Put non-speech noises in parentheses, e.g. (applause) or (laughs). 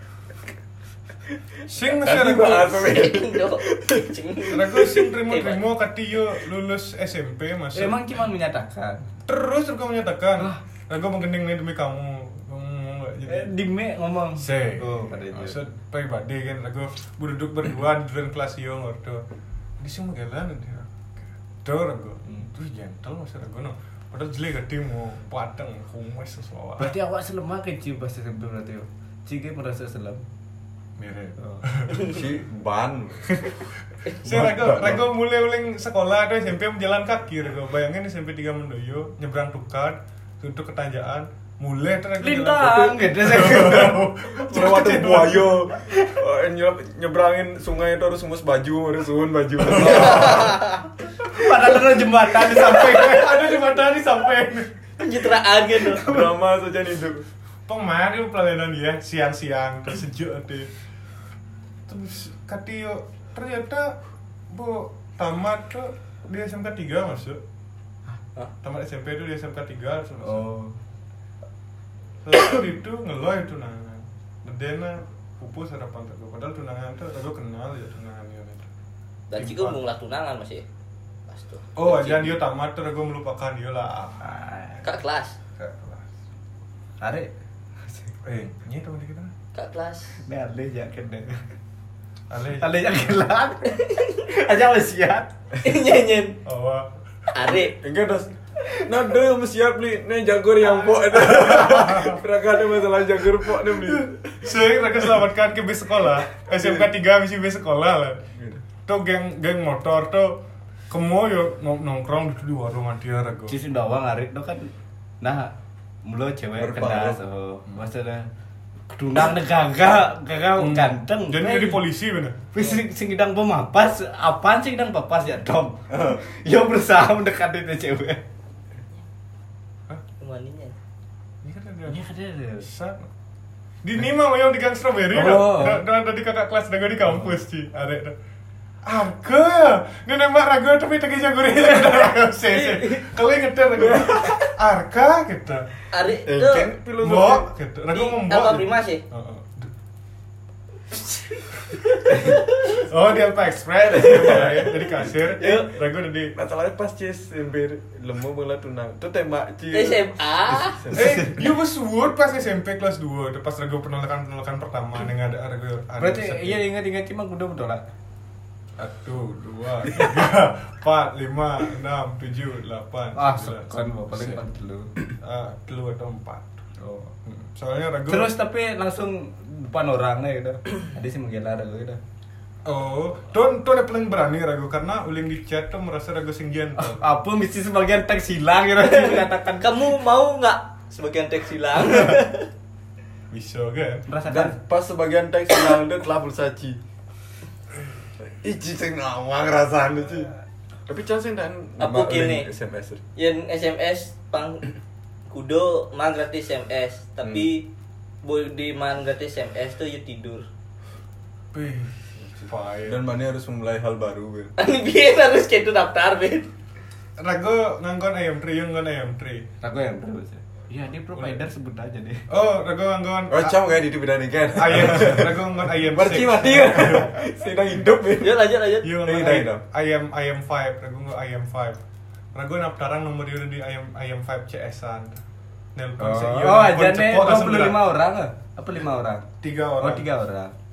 Eh, sing Nanti masih bahas ragu apa? Cing, dok. Cing. ragu sing terima-terima katiyo lulus SMP masuk Eh, Emang cuma menyatakan. terus ragu menyatakan ragu menggending nih demi kamu Hmm, nggak jadi. Eh, Dime ngomong. Say, Oh pada itu. maksud pribadi kan aku berduduk berdua di dalam kelas yo ngordo. Di sini magelan dia. Dor aku. Hmm. Terus gentle masa aku no. Padahal jeli ketimu padang humus sesuatu. Berarti awak selama kecil bahasa SMP berarti yo. Cike merasa selam. Mirip. Oh. Si ban. Saya ragu, ragu mulai uling sekolah tuh SMP jalan kaki ragu. Bayangin SMP 3 Mendoyo nyebrang tukar untuk ketanjaan mulai tuh ragu jalan Lintang kaki. gitu saya. (laughs) Melewati buaya. Eh, nyelap- Nyebrangin sungai itu harus ngemus baju, harus (laughs) suun baju. Padahal ada jembatan di (laughs) samping. Ada di mata nih sampai. Pencitraan gitu Drama saja nih itu. Pemain itu pelayanan dia siang-siang terus sejuk deh. Terus katio ternyata bu tamat tuh di SMK 3 masuk. Hah? Tamat SMP itu di SMK 3 terus masuk. Oh. Terus itu ngeloy tunangan. Medena pupus harapan tuh. Padahal tunangan tuh aku kenal ya tunangan ya. Dan Ciko mau ngelah tunangan masih Pas tuh Oh, jangan dia tamat tuh aku melupakan dia lah. Kak kelas Kayak kelas. Tarik. Eh, ini teman kita. Kak kelas (laughs) Ini Ale ya kena. Ale. Ale ya (laughs) kelan. Aja wasiat. Nyenyen Awak. Ari Enggak das. Nah, deh mesti siap beli. Nih jagur yang po. (laughs) Perakannya masalah jagur po nih beli. Sering mereka selamatkan ke bis sekolah SMK 3 misi bis sekolah lah Tuh geng geng motor tuh Kemo yo nong- nongkrong di di warung Adia Rego Di Sindawang Arit no kan nah mulu cewek kena Berpengaruh. so. Maksudnya kedunang ne gagah, gagah Hmm. ganteng. Eh, Jadi jadi polisi bener Wis sing sing idang pemapas, apaan sing idang papas ya, Dom? Yo berusaha mendekati itu cewek. Maninya Ini kan ada Ini ada. Sat. Di Nima mah yang di Gang Strawberry Oh. dah dah ada di kakak kelas Rego di kampus Ci Arek dah Arke Ini nembak Rego tapi tegi jagurin (laughs) Se se Kalau ngeter Rego Arka gitu Ari Eh, tuh kan filosofi. Mbok gitu Rego Di ngembok Alfa gitu. Prima sih Heeh. (laughs) oh di Alpha Express jadi kasir Yuk. ragu udah (laughs) di Masalahnya pas cis hampir lemu mulai tunang. Tuh tembak cis. SMA eh you was wood pas SMP kelas 2 pas ragu penolakan penolakan pertama dengan ada ragu ada Berarti satu. iya ingat-ingat cuma udah betul lah. satu dua tiga empat lima enam tujuh delapan Ah, sembilan, sekan sepuluh. paling kan dulu. Ah, telur atau empat Oh. Hmm. soalnya ragu Terus tapi langsung depan orangnya gitu. Ada sih menggela ada gitu. oh tuh tuh yang paling berani ragu karena uling di chat tuh merasa ragu sing gentle Apa misi sebagian teks hilang gitu dia (laughs) mengatakan Kamu mau nggak sebagian (laughs) teks hilang? bisa kan merasakan Dan pas sebagian teks bilang dia telah berusaha ci. Iji sing ngawang rasanya ci. Tapi cis sing dan Apa gini? SMS. Yang SMS pang kudo mang gratis SMS, tapi Hmm. boleh di mang gratis SMS tuh you tidur. (laughs) Wih, fire. Dan mana harus memulai hal baru gue. Ini biar harus kayak itu daftar, Ben. Nah, Rago ngangkon ayam tri, yang ngangkon ayam tri. aku yang terus. ya. Iya, dia provider sebut aja deh. Oh, ragu nggon. Rocam kayak di bidang ini kan. Ayam, ragu nggon ayam. Berci six. mati (laughs) ya. Sedang hidup Yuk ya. lanjut lanjut. Iya, Ini nggon dah, dah. ayam- ayam ayam five, ragu nggon ayam five. Ragu nap tarang nomor dia di ayam ayam five CS-an. Nelpon Oh. sih. Iya, oh, ajannya 25 orang eh? Apa 5 orang? Tiga Oh, orang. 3 orang.